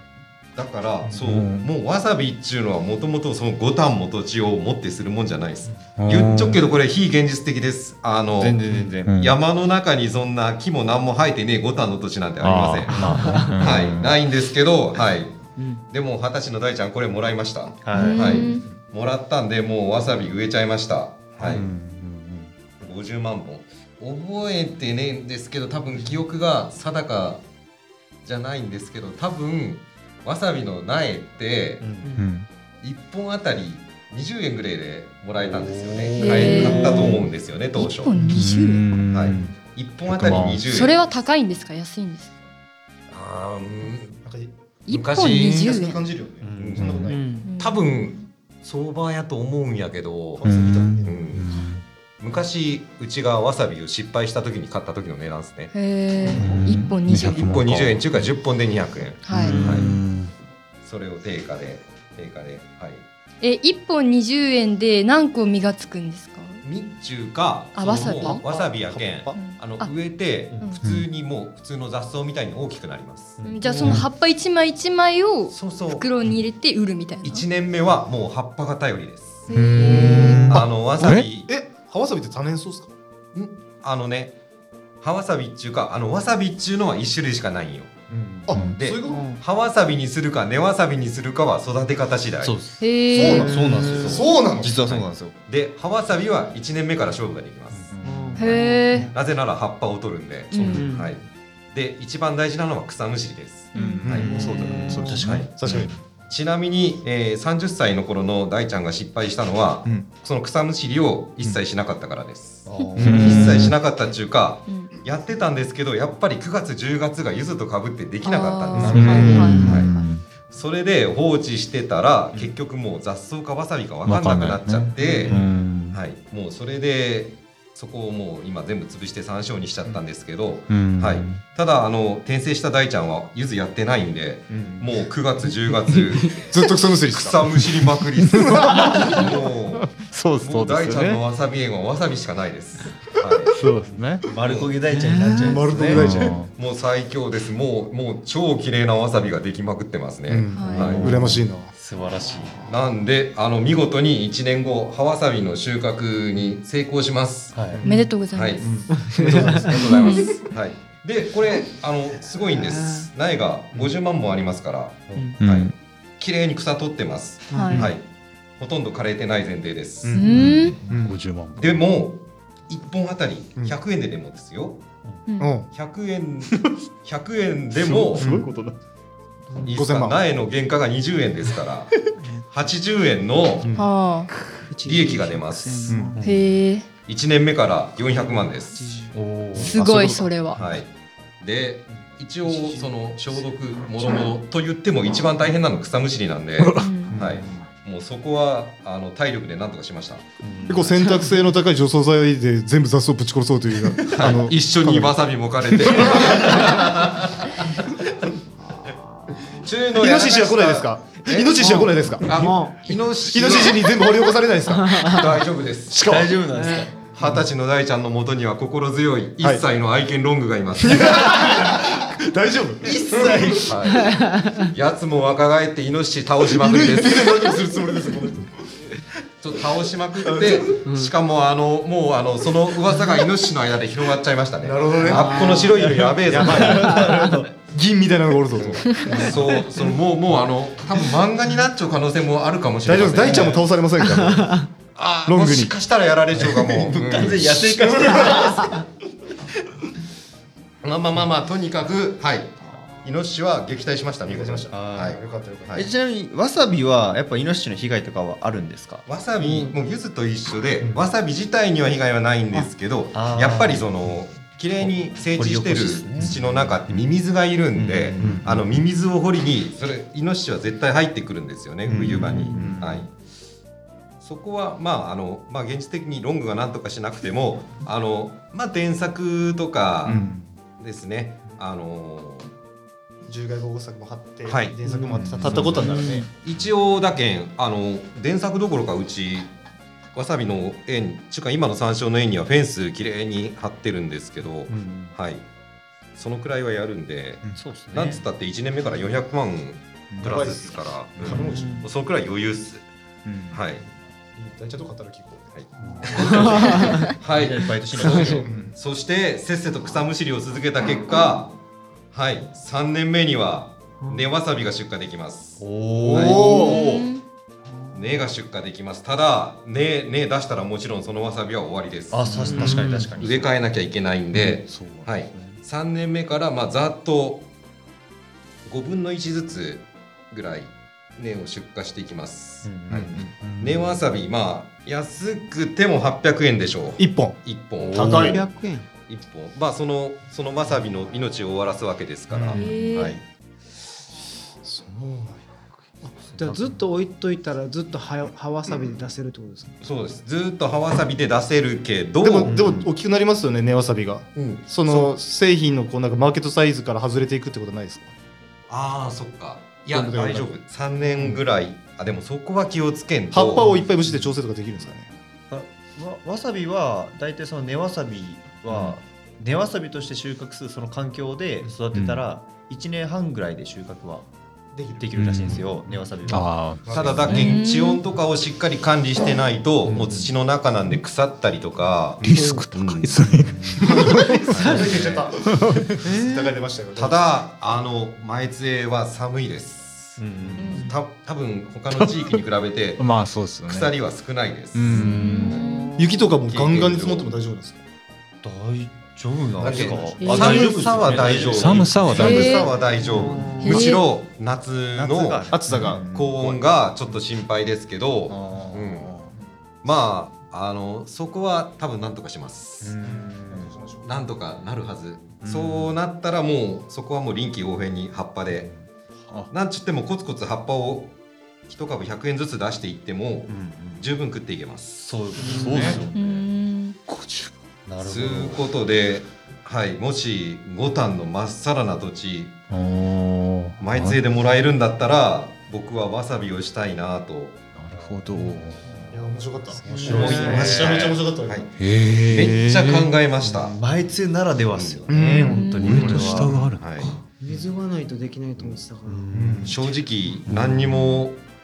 だからそう、うんもうわさびっちゅうのはもともとその5反も土地を持ってするもんじゃないです。言っちょくけどこれ非現実的です。あの全然全然。うん。山の中にそんな木も何も生えてねえ5反の土地なんてありません。はい。ないんですけどはい。うん。でも二十歳の大ちゃんこれもらいました。ははい。うん。もらったんでもうわさび植えちゃいました。はい、50万本。覚えてねえんですけど多分記憶が定かじゃないんですけど多分わさびの苗ってうん。1本あたり20円ぐらいでもらえたんですよね。買ったと思うんですよね当初。1本20円。はい。1本あたり20円。それは高いんですか？安いんですか？あーうん。1昔本20安く円感じるよね。うん。そんなことない。うん。多分相場やと思うん。やけど、昔うちがわさびを失敗した時に買った時の値段ですね。へえうん。1本20 200円。1本20円中華10本で200円。はい。うんそれを定価で定価ではい。え1本20円で何個実がつくんですか？日中かそのあわさび？わさびやけん。葉っあのあ。植えてうん。普通にもう普通の雑草みたいに大きくなります、じゃあその葉っぱ一枚一枚を袋に入れて売るみたいな？1年目はもう葉っぱが頼りです。へー。あのわさび。え葉わさびって多年草ですか？ん。あのね葉わさびっちゅうかあのわさびっちゅうのは1種類しかないんよあで葉わさびにするか根わさびにするかは育て方次第。そうです。へえそうなんですよ。そうなの実はそうなんですよ。で葉わさびは1年目から勝負ができます、へえなぜなら葉っぱを取るんで、う。ん。はい、で一番大事なのは草むしりです、うん。はい。そうだねそう確かに。確かに。ちなみに、えー、30歳の頃の大ちゃんが失敗したのは、うん。その草むしりを一切しなかったからです、ん。一切しなかったっていうかうんやってたんですけどやっぱり9月10月が柚子とかぶってできなかったんですよ。あーはいはいはいそれで放置してたら結局もう雑草かわさびか分かんなくなっちゃって、うん。はい、もうそれでそこをもう今全部潰して山椒にしちゃったんですけど、うん。はい、ただあの転生した大ちゃんは柚子やってないんで、もう9月 10月ずっと草むしりですか草むしりまくりも うそうですよ大ちゃんのねわさび園はわさびしかないです、はそうですね。丸焦げ大ちゃんになっちゃうん丸ですね。焦げ大ちゃん。い、もう最強です。もうもう超綺麗なわさびができまくってますね、うん。はいはい。羨ましいな素晴らしい。なんであの見事に1年後葉わさびの収穫に成功します。はい。おめでとうござはい。います、ありがとうございます。はい。で、これ、あの、すごいんです。苗が50万本ありますから、うん。はい。綺麗に草取ってます。はい。はい。ほとんど枯れてない前提です。うーん。50万でも、1本あたりうん。100円ででもですよ。うん。うん。100円、100円でも、すごいことだ苗の原価が20円ですから、80円の利益が出ます。あへえ1年目から400万。です。すごいそれははい、で一応その消毒もろもろと言っても一番大変なの草むしりなんで、はい、もうそこはあの体力でなんとかしました、結構選択性の高い除草剤で全部雑草ぶち殺そうというあの一緒にわさびもかれて中のイノシシは来ないですか？え？イノシシは来ないですか？あイノシシ。イノシシに全部掘り起こされないですか？大丈夫です。しかも。大丈夫なんですか二十歳の大ちゃんのもとには心強い一歳の愛犬ロングがいます、大丈夫？はい、やつも若返ってイノシシ倒しまくりです。何をするつもりですちょっと倒しまくって、しかもあのもうあのその噂がイノシシの間で広がっちゃいましたね。なるほどね。あこの白い犬やべえぞ。銀みたいなのがおるぞと。そうそのもうもうあの多分漫画になっちゃう可能性もあるかもしれ大丈ません。夫大ちゃんも倒されませんから。あーロングに。もしかしたらやられちゃうかもう。ん。完全に野生化してるまあまあまあまあとにかくはい。イノシシは撃退しました。見事にはい。よかったよかった。はちなみにわさびはやっぱイノシシの被害とかはあるんですか？わさびもう柚子と一緒でわさび自体には被害はないんですけどやっぱりその綺麗に整地してる土の中ってミミズがいるんで、あのミミズを掘りにそれイノシシは絶対入ってくるんですよね、うん冬場に、うんはい。そこはまああのまあ現実的にロングが何とかしなくてもあのまあ電柵とかですね、あの獣害防護柵も張って、はい。電柵も張って立ったことになるね、一応だけんあの電柵どころかうちわさびの園ちゅうか今の山椒の園にはフェンスきれいに張ってるんですけど、はい。そのくらいはやるんで、そうですね。なんつったって1年目から400万プラスですから、うそのくらい余裕っす、はい。ちゃんと語る聞こはい。バイトしながらそしてせっせと草むしりを続けた結果はい。3年目には根わさびが出荷できます。おおお根が出荷できます。ただ根根出したらもちろんそのわさびは終わりです。あさ確かに確かに。植え替えなきゃいけないんで、はい、3年目からまあざっと5分の1ずつぐらい根を出荷していきます、はい、根わさびまあ安くても800円でしょう。う一本。1本。高い。300円。一本。まあそのそのわさびの命を終わらすわけですから、はい、そうじゃあずっと置いといたらずっと葉葉わさびで出せるってことですか、そうです。ずーっと葉わさびで出せるけど。でもでも大きくなりますよね根わさびが。うん。その製品のこうなんかマーケットサイズから外れていくってことないですか？ああそっか。いや大丈夫。3年ぐらい。あでもそこは気をつけんと。葉っぱをいっぱい虫で調整とかできるんですかね？わわさびは大体その根わさびは、根わさびとして収穫するその環境で育てたら1年半ぐらいで収穫はできる。できるらしいんですよ、根わさびは。あただだけ地温とかをしっかり管理してないと、もう土の中なんで腐ったりとか、リスク高いですね。言っちゃった疑い出ましたよただあの前杖は寒いです。うん。た多分他の地域に比べて まあそうです。腐りは少ないです、うん。雪とかもガンガンに積もっても大丈夫ですか？大丈夫なんですか寒さは大丈夫。寒さは大丈夫寒さは大丈夫。へー。むしろ夏の暑さが。高温がちょっと心配ですけど、うん。まああのそこは多分なんとかします、なんとかなるはず、そうなったらもうそこはもう臨機応変に葉っぱで。あ。なんちってもコツコツ葉っぱを一株100円ずつ出していっても十分食っていけます。そうそうですよなるということで、はい、もし五反のまっさらな土地。毎杖でもらえるんだったら僕はわさびをしたいなと。なるほど。いや面白かった。面白いね。めちゃめちゃ面白かった。はい。へめっちゃ考えました。前通ならではですよね、うん。本当に。上と下がある。はい水がないとできないと思ってたから、正直何にも